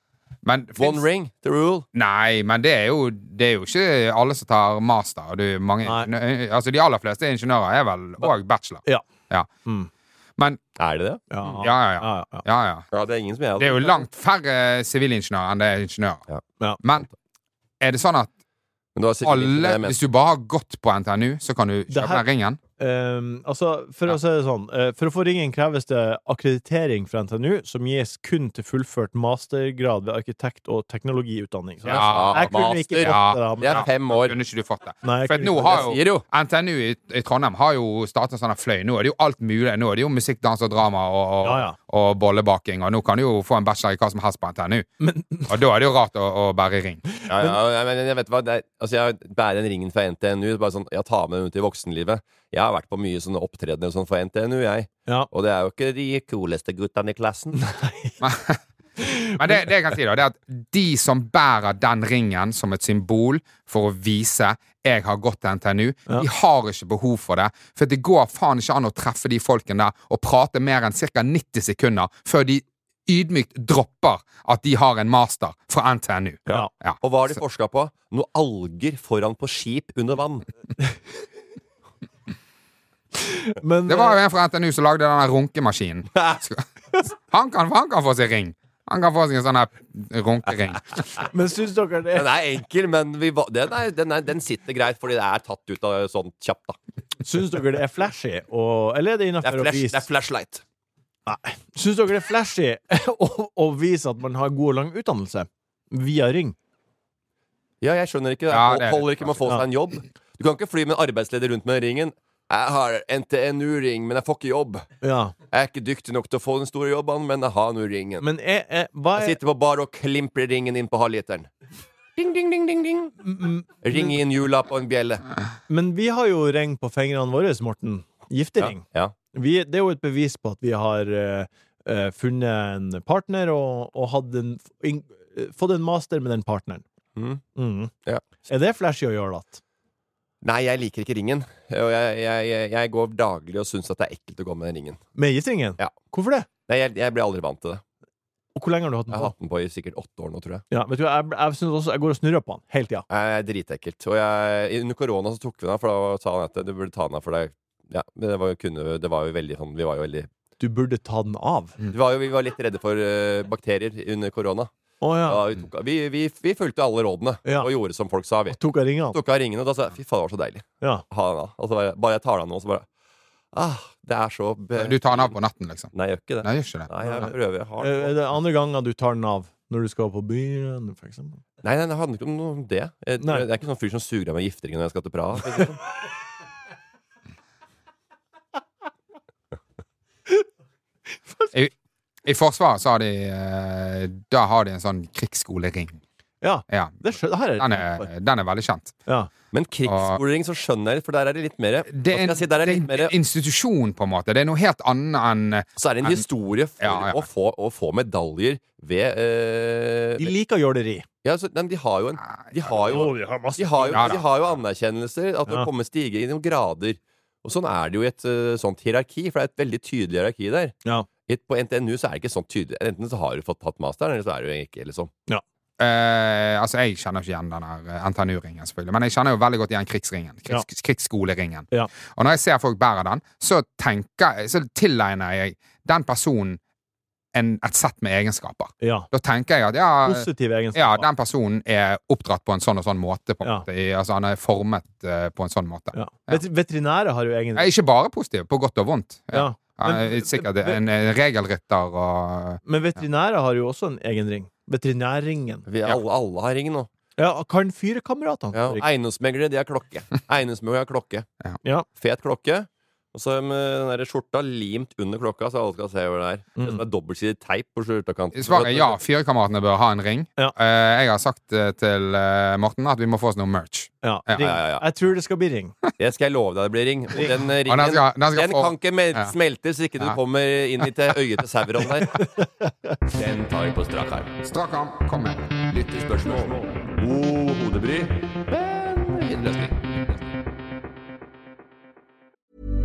Men One finnes- ring, the rule. Nei, men det er, jo, det er jo ikke alle som tar master. og Du, mange, Nei. ingeniø- altså, de aller fleste ingeniører er vel òg bachelor. Ja. Ja. Mm. Men Er det det? Ja, ja, ja, ja, ja. ja. ja, ja. Ja, det er ingen som jeg Det er jo langt færre sivilingeniører enn det er ingeniører. Ja. Ja. Men er det sånn at Men du har sikkert alle, ikke det, hvis du bare har gått på NTNU, så kan du kjøpe her- den ringen? Ehm, altså, for Ja. å si det sånn eh, For å få ringen kreves det akkreditering fra NTNU, som gis kun til fullført mastergrad ved arkitekt- og teknologiutdanning. Så jeg- Ja, jeg kunne ikke master, fått det. ja. da, men men- det er fem år. Kunne ikke du fått det? Nei, jeg For at kunne nå ikke- har Jeg jo sier jo NTNU i, i Trondheim har jo startet sånne fløy. Nå er det jo alt mulig. Nå er det jo musikk, dans og drama og, og, Ja, ja. og bollebaking. Og nå kan du jo få en bachelor i hva som helst på NTNU. og da er det jo rart å, å bære ring. Ja, ja, ja, men jeg vet hva det er, Altså, jeg bærer den ringen fra NTNU. Bare sånn, jeg tar med den ut i voksenlivet. Jeg har vært på mye sånne opptredener og sånn for NTNU, jeg. Ja. Og det er jo ikke de cooleste guttene i klassen. Men det, det jeg kan si da, det er at de som bærer den ringen som et symbol for å vise 'jeg har gått til NTNU', de har ikke behov for det. For det går faen ikke an å treffe de folkene der og prate mer enn ca. 90 sekunder før de ydmykt dropper at de har en master fra NTNU. Ja. Ja. Og hva har de forska på? Noe alger foran på skip under vann. Men, Det var jo en fra NTNU som lagde den der runkemaskinen. Han kan, han kan få seg ring. Han kan få seg en sånn her runkering. eh, men syns dere det Den er enkel, men vi, va- den, er, den, er, den sitter greit, fordi det er tatt ut av sånn kjapt, da. Syns dere det er flashy, og, eller er det Det er, innafor å flash, det vise er flashlight. Syns dere det er flashy å, å vise at man har god og lang utdannelse via ring? Ja, jeg skjønner ikke. Ja, Hol- det er Holder ikke med å få seg en jobb. Du kan ikke fly med en arbeidsleder rundt med ringen. Jeg har NTNU-ring, men jeg får ikke jobb. Ja. Jeg er ikke dyktig nok til å få den store jobben, men jeg har nå ringen. Men er, er, hva Jeg er sitter på bar og klimper ringen inn på halvliteren. Ding, ding, ding, ding, ding. m- Ring inn hjula på en bjelle. Men vi har jo ring på fingrene våre, Morten. Giftering. Ja. Vi, det er jo et bevis på at vi har eh, eh, funnet en partner og, og hatt en, ing- eh, fått en master med den partneren. Mhm. Mhm. Ja. Er det flashy å gjøre det? Nei, jeg liker ikke ringen. Og jeg, jeg, jeg, jeg går daglig og syns at det er ekkelt å gå med den ringen. Med giftringen? Ja. Hvorfor det? Nei, jeg, jeg blir aldri vant til det. Og hvor lenge har du hatt Jeg den har på? hatt den på i sikkert åtte år nå, tror jeg. Ja, vet du, jeg, jeg, synes også, jeg går og snurrer på den hele tida. Jeg er dritekkelt. Og jeg, under korona så tok vi den av, for da sa han at du burde ta den av for deg. Ja, men det var jo, kunne, det var jo veldig sånn Vi var jo veldig Du burde ta den av. Å Vi var, jo, vi var litt redde for eh, bakterier under korona. ja. Da vi, tok, vi, vi, vi fulgte alle rådene Ja. og gjorde som folk sa, vi. Tok jeg ringene? Tok av ringene, og da sa jeg fy faen, det var så deilig. Ja. Ha den av. Og så bare, bare jeg tar den av nå, så bare ah, Det er så be Du tar den av på natten, liksom. Nei, jeg gjør ikke det. Nei, gjør ikke det. Nei, jeg prøver. Jeg har Eh, Er det andre ganger du tar den av? Når du skal på byen, for eksempel? Nei, nei, det handler ikke om noe om det. Jeg, Nei. jeg er ikke sånn fyr som suger av meg gifteringen når jeg skal til Praha. for å si det sånn. I Forsvaret så har de eh, Da har de en sånn krigsskolering. Ja. Ja. Det skjø- her er Den er, den er veldig kjent. Ja. Men krigskolering så skjønner jeg litt, for der er det litt mer Ah. Det er hva skal en, jeg si, der er det litt det er mer en institusjon, på en måte. Det er noe helt annet enn Så er det en Men- historie for Ja, ja. Å, få, å få medaljer ved eh, De liker jåleri. ja, så, nei, men De har jo en eh, De har jo, de har masse de har jo, Ja, da. de har jo anerkjennelser. At det Ja. kommer stige i noen grader. Og sånn er det jo i et eh, sånt hierarki, for det er et veldig tydelig hierarki der. Ja. I- På NTNU så er det ikke sånn tydelig. Enten så har du fått tatt masteren, eller så er du ikke, liksom. eh, Altså, jeg kjenner ikke igjen den her eh, NTNU-ringen, selvfølgelig. Men jeg kjenner jo veldig godt igjen krigsringen. Krigs, Krigsskoleringen. Ja. Og når jeg ser folk bære den, så tenker Så tilegner jeg den personen en, et sett med egenskaper. Ja. Da tenker jeg at ja Positive egenskaper. Ja, den personen er oppdratt på en sånn og sånn måte. På en Ja. måte. I, altså, han er formet eh, på en sånn måte. Ja. Vet, veterinærer har jo egen Nei, Ikke bare positiv, på godt og vondt. Ja. Ja, Men- sikkert en en regelrytter og Men veterinærer har jo også en egen ring. Veterinærringen. Vi er, Ja. alle, alle har ring nå. Ja, Kan fyrekameratene Ja, drikke? Eiendomsmeglere, de har klokke. Eiendomsmeglere har klokke. Ja. Ja. Fet klokke. Og så med den der skjorta limt under klokka, så alle skal se hvor det er. Det er som er dobbeltsidig teip på skjortekanten. Svaret er Mm. ja. Firekameratene bør ha en ring. Ja. Eh, Jeg har sagt eh, til eh, Morten at vi må få oss noe merch. Ja, Ja, ring. ja, ja, ja. Jeg tror det skal bli ring. Det skal jeg love deg det blir ring. Og den eh, Og den ringen skal, den skal Den få kan ikke mel- Ja. smelte hvis ikke du Ja. kommer inn i til øyet til Sauron der. Den tar vi på strak arm. Strak arm. Kom med. Lyttespørsmål. God hodebry, men fin løsning.